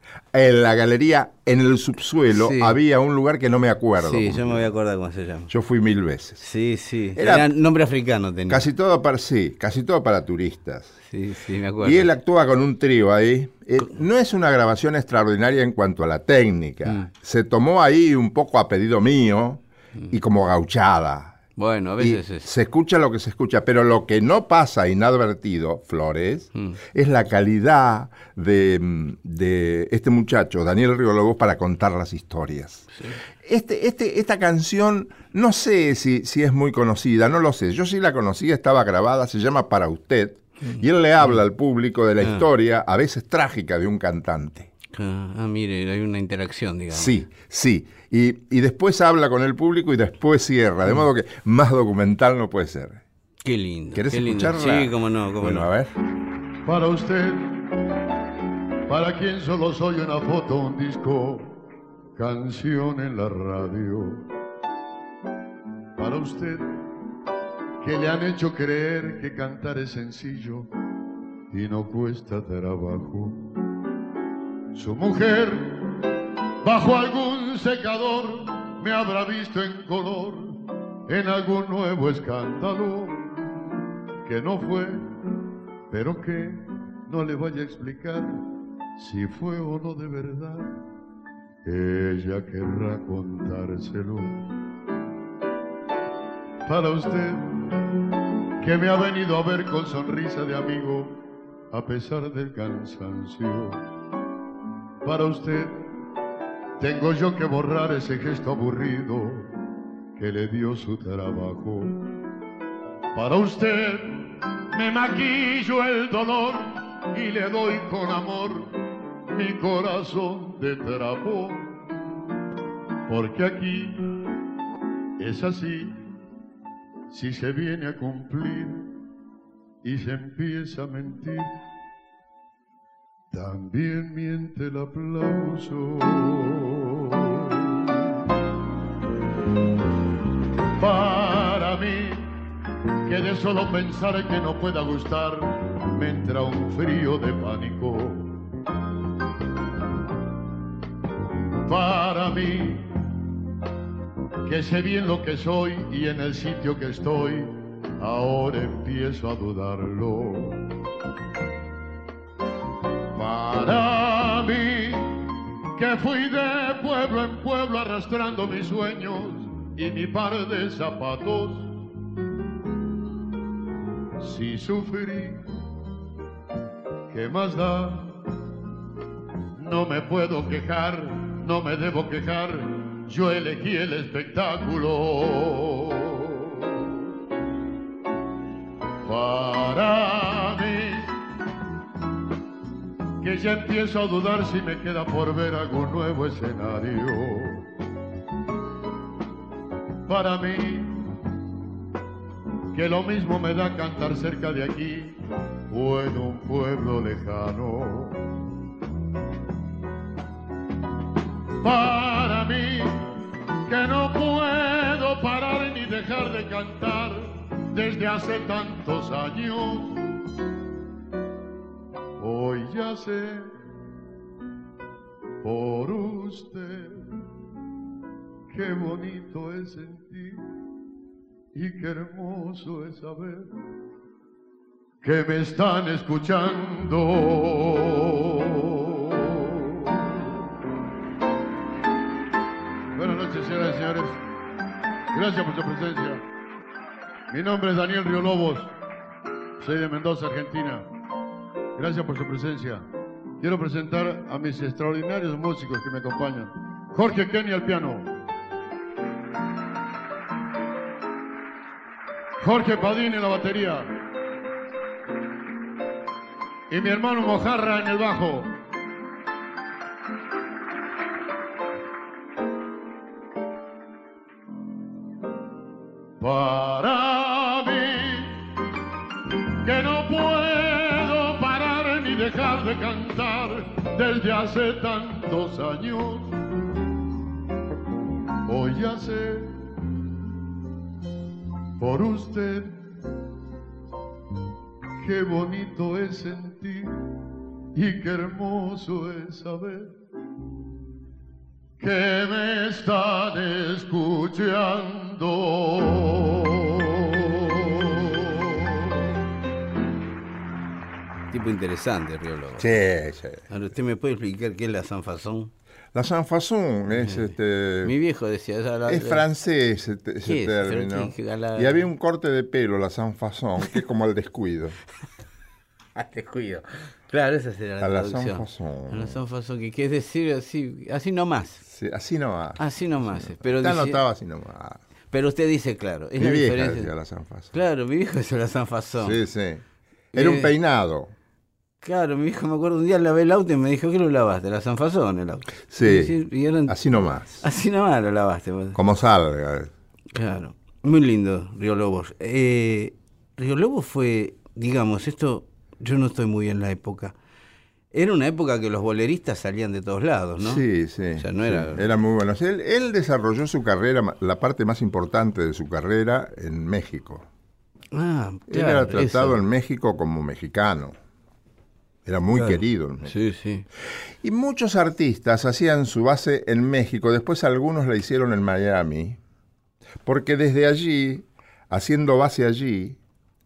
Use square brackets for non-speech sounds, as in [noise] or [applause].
En la galería, en el subsuelo, Sí. había un lugar que no me acuerdo. Sí, yo me voy a acordar cómo se llama. Yo fui mil veces. Sí, sí. Era- Era, nombre africano tenía. Casi todo para sí, casi todo para turistas. Sí, sí, me acuerdo. Y él actúa con un trío ahí. Eh, no es una grabación extraordinaria en cuanto a la técnica. Mm. Se tomó ahí un poco a pedido mío y como gauchada. Bueno, a veces es. se escucha lo que se escucha, pero lo que no pasa inadvertido, Flores, Mm. es la calidad de, mm, de este muchacho, Daniel Riolobos, para contar las historias. Este, este, esta canción, no sé si, si es muy conocida, no lo sé. Yo sí la conocía, estaba grabada, se llama Para Usted, y él le habla al público de la Ah. historia, a veces trágica, de un cantante. Ah, ah, mire, hay una interacción, digamos. Sí, sí. Y, y después habla con el público y después cierra, de modo que más documental no puede ser. Qué lindo. ¿Querés qué lindo. escucharla? Sí, cómo no, cómo bueno, no. a ver. Para usted, para quien solo soy una foto, un disco, canción en la radio. Para usted, que le han hecho creer que cantar es sencillo y no cuesta trabajo. Su mujer, bajo algún secador, me habrá visto en color en algún nuevo escándalo que no fue pero que no le vaya a explicar si fue o no de verdad. Ella querrá contárselo. Para usted, que me ha venido a ver con sonrisa de amigo, a pesar del cansancio. Para usted, tengo yo que borrar ese gesto aburrido que le dio su trabajo. Para usted me maquillo el dolor y le doy con amor mi corazón de trapo. Porque aquí es así, si se viene a cumplir y se empieza a mentir, también miente el aplauso. Para mí, que de solo pensar que no pueda gustar me entra un frío de pánico. Para mí, que sé bien lo que soy y en el sitio que estoy, ahora empiezo a dudarlo. Para mí, que fui de pueblo en pueblo arrastrando mis sueños y mi par de zapatos. Si sufrí, ¿qué más da? No me puedo quejar, no me debo quejar, yo elegí el espectáculo. Para que ya empiezo a dudar si me queda por ver algún nuevo escenario. Para mí, que lo mismo me da cantar cerca de aquí o en un pueblo lejano. Para mí, que no puedo parar ni dejar de cantar desde hace tantos años. Hoy ya sé por usted qué bonito es sentir y qué hermoso es saber que me están escuchando. Buenas noches, señoras y señores. Gracias por su presencia. Mi nombre es Daniel Río Lobos. Soy de Mendoza, Argentina. Gracias por su presencia. Quiero presentar a mis extraordinarios músicos que me acompañan. Jorge Kenny al piano. Jorge Padín en la batería. Y mi hermano Mojarra en el bajo. Desde hace tantos años. Hoy sé, por usted, qué bonito es sentir y qué hermoso es saber que me están escuchando. Tipo interesante, Río Lobo. Sí, sí. Ahora, ¿usted me puede explicar qué es la sanfazón? La Sanfaçon es este. Mi viejo decía... esa la- Es la- francés ese, ese ¿Qué es? término. La- Y había un corte de pelo, la Sanfaçon, que es como el descuido. [laughs] Ah, te cuido. Claro, esa será la A la traducción. sanfazón. A la sanfazón, que quiere decir así, así nomás. Sí, así nomás. Así nomás. es. Pero, Está dice- anotado así nomás. pero usted dice, claro, es Mi la vieja diferencia. decía la. Claro, mi viejo decía la sanfazón. Sí, sí. Era un Eh, peinado. Claro, mi hijo me acuerdo un día lavé el auto y me dijo, ¿qué lo lavaste? La sanfazón el auto. Sí. Y eran- Así nomás. así nomás lo lavaste. Como salga. Claro, muy lindo Río Lobos. Eh, Río Lobos fue, digamos, esto, yo no estoy muy en la época. Era una época que los boleristas salían de todos lados, ¿no? Sí, sí. O sea, no sí. era... Era muy bueno. Él, él desarrolló su carrera, la parte más importante de su carrera en México. Ah, Él claro, era tratado eso. en México como mexicano. Era muy Claro. querido. Sí, sí. Y muchos artistas hacían su base en México, después algunos la hicieron en Miami, porque desde allí, haciendo base allí,